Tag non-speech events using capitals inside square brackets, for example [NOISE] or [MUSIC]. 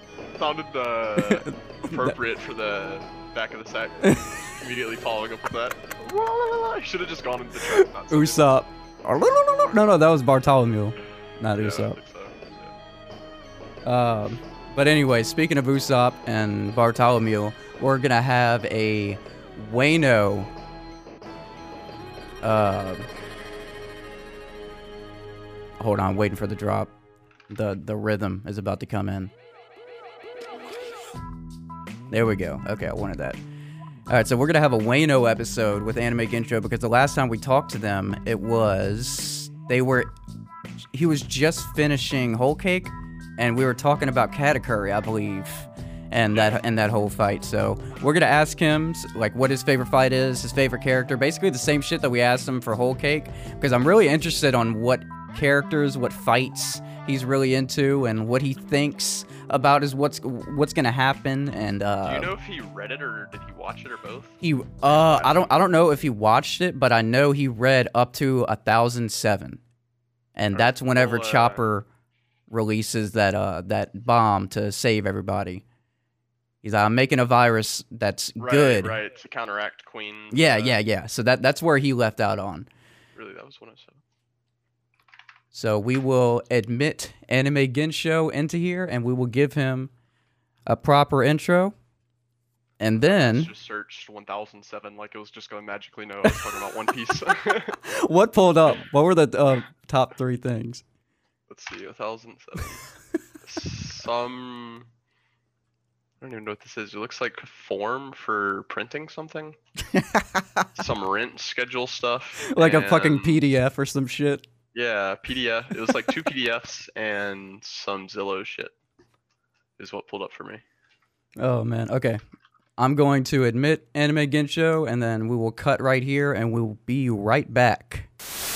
Sounded uh, [LAUGHS] appropriate for the back of the sack. [LAUGHS] Immediately following up with that. I should have just gone into the track. Usopp. No, no, that was Bartholomew, not yeah, Usopp. So. Um, but anyway, speaking of Usopp and Bartholomew, we're gonna have a Wano. Uh, hold on, waiting for the drop the the rhythm is about to come in. There we go. Okay, I wanted that. All right, so we're gonna have a Wano episode with Anime Gensho because the last time we talked to them, it was they were he was just finishing Whole Cake, and we were talking about Katakuri, I believe, and that and that whole fight. So we're gonna ask him like what his favorite fight is, his favorite character, basically the same shit that we asked him for Whole Cake, because I'm really interested on what characters, what fights he's really into and what he thinks about is what's what's gonna happen and uh do you know if he read it or did he watch it or both? He uh i don't i don't know if he watched it but i know he read up to a thousand seven. And that's whenever well, uh, chopper releases that uh that bomb to save everybody. He's like i'm making a virus that's right, good. right to counteract queen yeah uh, yeah yeah. So that that's where he left out on. Really that was one of seven so we will admit Anime Gensho into here, and we will give him a proper intro. And then just searched 1007 like it was just going to magically know I was talking about One Piece. [LAUGHS] what pulled up? What were the uh, top three things? Let's see, 1007. Some I don't even know what this is. It looks like form for printing something. [LAUGHS] some rent schedule stuff. Like and... a fucking PDF or some shit. Yeah, PDF. It was like two PDFs and some Zillow shit. Is what pulled up for me. Oh man. Okay. I'm going to admit Anime Gensho, and then we will cut right here, and we'll be right back.